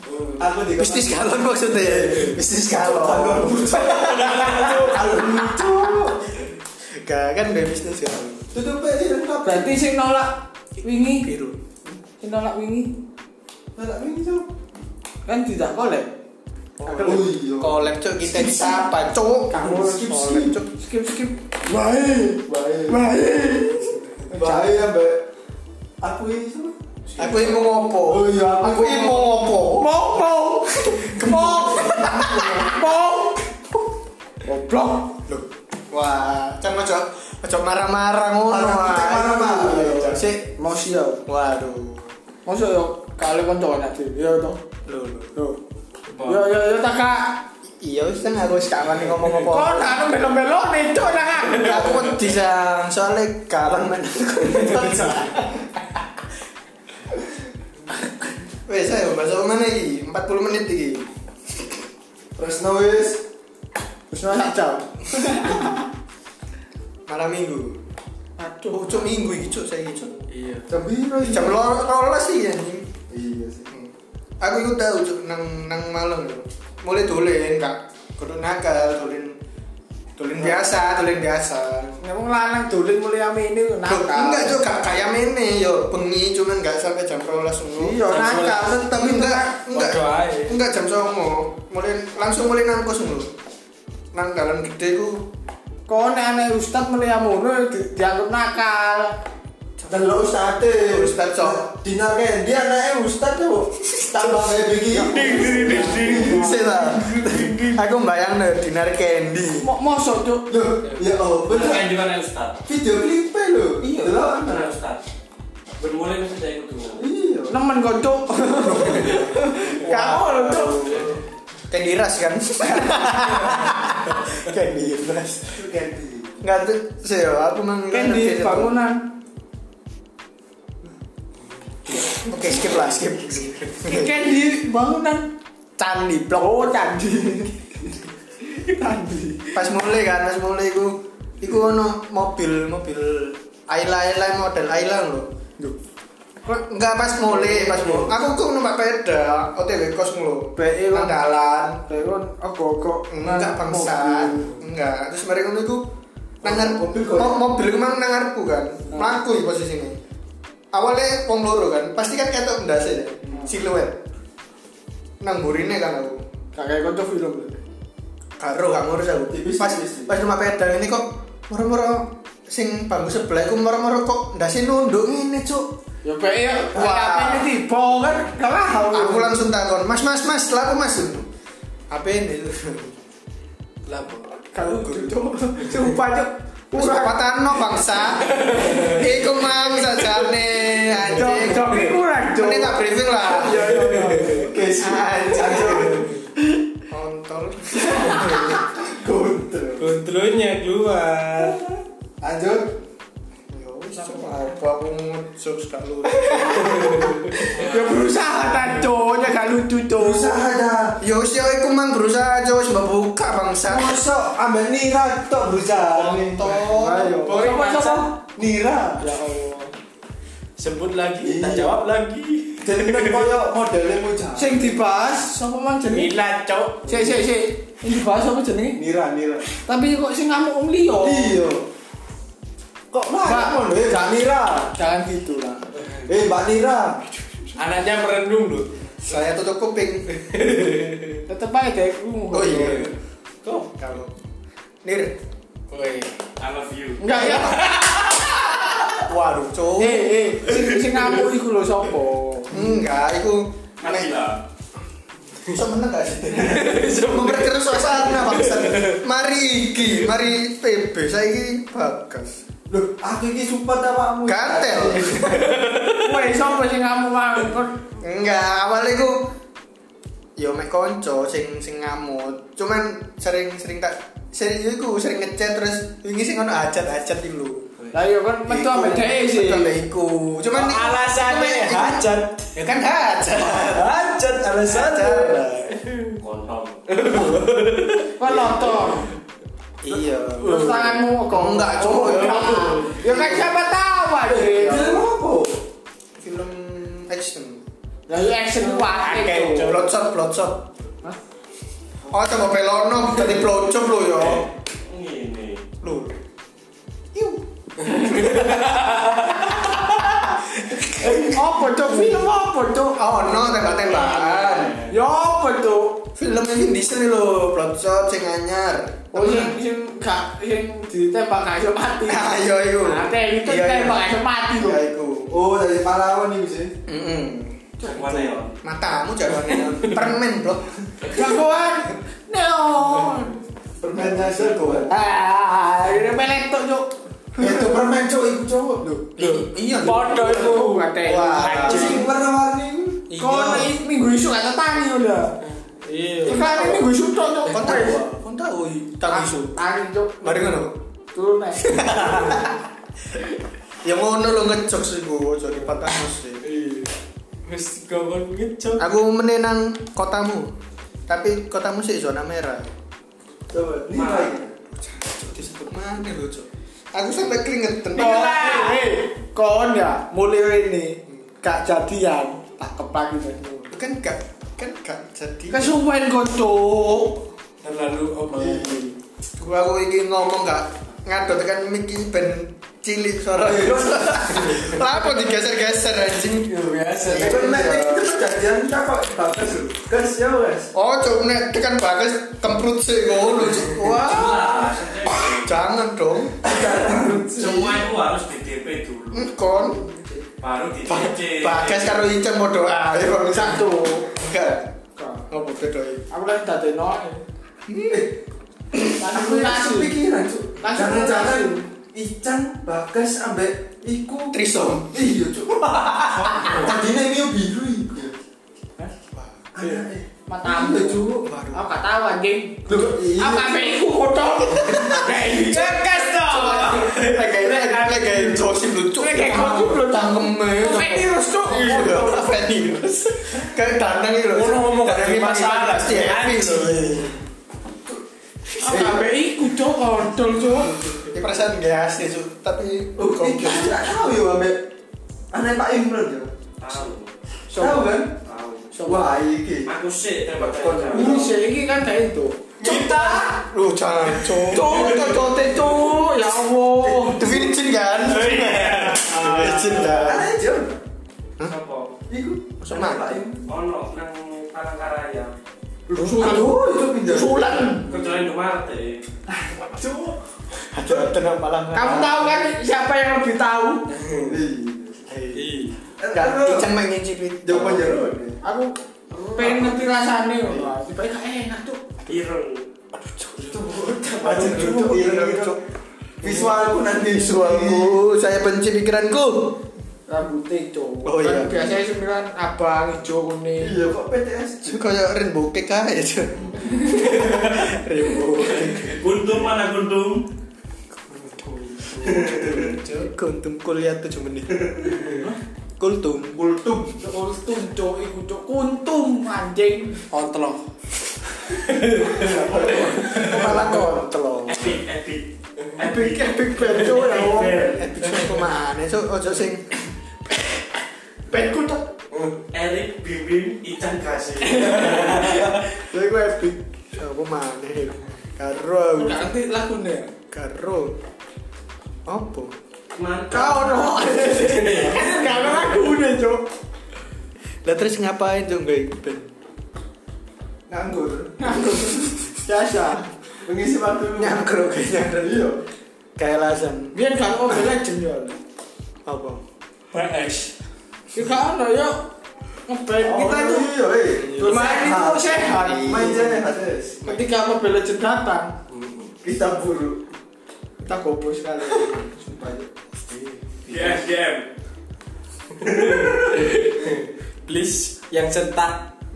aku di Bisnis galon maksudnya. Bisnis galon. Alun lucu. Gak kan gak bisnis galon. Tutup aja lengkap. berarti sing nolak wingi biru sing nolak wingi Nolak wingi cok. kan tidak kolek Oh iya. kolek cuk kita ini siapa cuk Kamu skip, kolek skip. cuk skip skip Baik, baik. Baik ambek aku ini siapa? aku ini mau ngopo Oh iya, aku- aku ini mau ngopo mau mau mau mau goblok Loh. wah kan ojo ojo marah-marah ngono Marah, Mas. kita marah-marah. Iya, sik mau siap waduh Masa ya kali koncone aja. Ya to. lho lho Yo. Yo yo yo tak kak. iya wis kan aku wis gak wani ngomong apa Kok nak nang belo-belone cuk nang aku. aku wedi sang soalnya galang men wes ayo bahasa mana iki 40 menit iki Resno wis. Resno tak jam. malam minggu Oh, Aduh. cuk cuk minggu iki cuk saiki cuk iya Jam biru iki. jam lor- rolas iki ya, anjing Iya sih. aku itu tahu cuk nang nang malam lho mulai tulen kak kudu nakal tulen tulen biasa tulen biasa Ngomong lanang dolen mulai ame ini Loh, nakal. enggak juga kayak mene yo bengi cuman enggak sampai jam 12 ngono. Iya, Jam nakal, 12. tetep enggak enggak Waduh ae. enggak jam 09. Mulai langsung mulai nang kos ngono. Nang dalan gede ku Kok nek ane ustaz mulai amono ya di- dianggap nakal. Delok ustate. Ustad, Cok. Dinar kan dia anake ustad tuh. Tambah kayak Iya, begini. sih lah. Iya. Aku bayang dinar candy. Mok mosok cuk. Loh, ya oh, Bukan bener. di mana Ustaz? Video klipnya lho. Iya. Delok ana. Mana Ustaz? Bermulai mesti saya ikut dulu. Iya. Nemen kok cuk. Kamu lho cuk. Candy ras kan. candy ras. Itu Candy. Enggak tuh sih yo, aku mang Kan di bangunan. Oke, skip lah, skip. Kan di bangunan. Candi blok. Oh candi. Candi. pas mulai kan pas mulai iku iku ono mobil mobil Ayla Ayla model Ayla lho Kok- enggak pas mulai pas mulai Iya. aku kok numpak peda otw kos mulu Bae nang lah. dalan Teron ogo-ogo enggak bangsa enggak terus mereka ngono iku nang ngarep Mobil kok. ya? Nah. mo- mobil emang nang ngarepku kan mlaku iki posisi ini awalnya wong loro kan pasti kan ketok ndase Nah. siluet nang burine kan aku Kakek kanca film. karo gak ngurus aku Tipis, pas tipis, tipis. pas cuma pedang ini kok moro-moro sing bangku sebelah iku moro-moro kok ndase nunduk ngene cuk Ya pek ya. Wah. Wah, ini tiba kan kalah. aku langsung takon mas mas mas laku mas apa ini lapo kalau cocok. Sumpah cok. Wis patano bangsa. Iku mang sajane Cok, anjing. cok ini kurang cok. Ini tak briefing lah. Iya iya iya. Oke, sih. Kontol. Kontrol. Gondrongnya keluar Lanjut. Ya wis Cuk. apa aku ngusuk gak lurus. Ya berusaha tak cok, ya gak lucu cok. Usaha dah. Ya wis ya iku mang berusaha aja wis mbuka bangsa. Masa ambek Nira tok berusaha. Kontol. Ayo. Pokoknya Sapa sapa? masa- Nira. Ya Allah. sebut lagi tak Iya. jawab lagi Jeneng koyo modelnya mujah. Sing dibahas sapa mang jenenge? Mila cok Sik sik sik. Sing dibahas sapa jenenge? Nira, Nira. Tapi kok sing ngamuk om liya. Iya. Kok Mbak. banyak ngono ya? Mbak Nira. Jangan gitu lah. Eh, Mbak Nira. anaknya merendung loh Saya tutup kuping. Tetep ae dek. Oh iya. kok Kalau Nir. woi I love you. Enggak ya. Waduh, cuk. Eh eh sing sing ngamuk iku lho sapa? Enggak, iku Nabila. Bisa menang gak sih? Memperkeruh suasana bangsa Mari iki, mari PB Saya iki bagas Loh, aku ini support awakmu. Gatel. Woi, sapa sing kamu mangkut? Enggak, awalnya ku Yo mek konco sing sing ngamut. Cuman sering-sering tak sering iku sering ngechat terus wingi sing ono ajat-ajat iki lho. Lah iya kan metu ambek dhek sih. Metu ambek iku. Cuman iku- alasannya cuman iku- hajat ya kan ajat. hajat alasannya Kontol. Kok lotor. Iya. Terus tanganmu kok Enggak, cowok. Ya kan siapa tahu aja. Film apa? Film action. Lah iya action wae Akeh, itu. Cok. Blotshot, blotshot. Hah? Oh, coba pelono jadi blotshot lo yo. Eh. Ini. Lo. Iu. Apa cok? Film apa cok? Oh no tembak-tembakan. Ya apa cok? Film Vin Diesel lho, Bloodshot sing anyar. Oh yang yang gak yang ditembak gak iso mati. Ah, iya, iya. Mati itu Iya, iya. tembak gak iso mati Ya lho. iku. Oh, dari pahlawan ini sih. iya. Mm-mm. Mana ya? Matamu jarwane permen, Bro. Jagoan. Neon. Permen dasar kawan. Ah, ini meletok cok. Eh, Itu permen cowok itu cowok loh. Loh, iya. Lho. Podo iku ate. Wah. Sing Anjing. warna-warni. Iya. Kono i- minggu isu gak tetangi udah. Iya. Iklan ini minggu isu cok cok. Kon tau, kon ya? tau tak isu. Ah. Tangi cok. Mari ngono. Turun nek. Ya ngono lho ngejok sih gua, ojo dipatahno sih. Iya. Wis kawan ngecok. Aku menenang kotamu. Tapi kotamu sih zona merah. Coba, Ma. nilai. Cuk, Disebut mana lho, Cuk? Aku sampai keringetan. Kon, eh, Kon ya mulai ini gak jadian tak gitu. kepaki cok. Kan gak kan gak jadi. Kesuwen kon cok. Terlalu omongan. gua aku ini ngomong gak ngadot kan miki ben cilik suara lapo digeser-geser anjing biasa Permen itu perjanjian kita kok bagus loh. Guys, ya wes. oh cuk nek tekan bagas kemprut sih ngono Cuk. wah Jelas, Cek. jangan dong Hmm, Semua itu harus di DP dulu. kon Baru di DP. bagas karo icem podo ae wong satu enggak Kon. ngopo bedoi Aku lagi dadi noe. Aku langsung pikiran cuk. Langsung Jangan-jangan langsung. Ican Bagas ambek iku. trisom Iya cuk. Tadinya ini biru iku. Hah? Anaknya. Matamu. Iya, cuk. Aku gak tahu anjing. Loh, iya. Apa sampe iku kodok? Cekas dong. lagi lagi josim lucu Lagi gosip lho, Cuk. Venirus, Cuk. iya Venirus kayak dandang itu Ngono ngomong gak ada masalah, pasti happy lho Apa sampe iku cok kodol cok. Ini perasaan gak asli Cuk. tapi Oh, kok iki aku gak tahu ya ambek anak Pak Imran ya. Tahu. Tahu kan? Tahu. Wah, iki. Aku sih tembak Kon- Ini sih iki kan gak itu. kita lu jangan Cuk. Cok cok cok cok. Ya Allah. The Virgin kan The Virgin kan Anaknya jauh. Sopo? Iku. Masuk anak mata. Pak Imran. Ono nang Palangkaraya. Sulan. Aduh, itu pindah. Sulan. Kerjain Dumarte. aduh tenang malam Kamu tahu kan siapa yang lebih tahu? Iya. Iya. gak Terus, icang main ngicipin Jawaban jero. Aku pengen ngerti rasanya loh. Tiba-tiba gak enak cok. Ireng. Aduh, cuk. Iya, cuk. Visualku nanti visualku saya benci pikiranku Rambutnya cok. Oh, iya. Kan Biasanya sembilan abang hijau kuning. Iya, kok PTS. Cuk? kayak rainbow cake aja Cuk. rainbow cake Gundum mana Gundum? kuntum kuliah 7 menit kultum Kultum. Kultum cok iku cok kuntum anjing. ontloh malah kontloh Epic, epic. Epic epic band cok ya Allah. epic sih kemana so ojo sing Bandku cok. Hmm. Erik, Bimbing, Ican Kasih. Lha iku epic. Apa maneh? Karo Aku aku. gak ngerti lagune. ya. karo. Apa? Mantap. Kau no. Gak ada lagune cok. Lah terus ngapain tuh gue ben? Nganggur. Nganggur. Biasa. Mengisi waktu lu. Nyangkruk kayaknya. Iya. Kayak alasan Biar gak ono legend yo. apa? PS. Ya gak ono yo. Ngeband Eh, Oh, kita itu Iya, iya. bermain itu sehat. Main jalan HTS. Ketika Mobile Legend datang, Hmm. Kita buru. kita goblok sekali. Sumpah Cok. Di SDM. Please yang cetak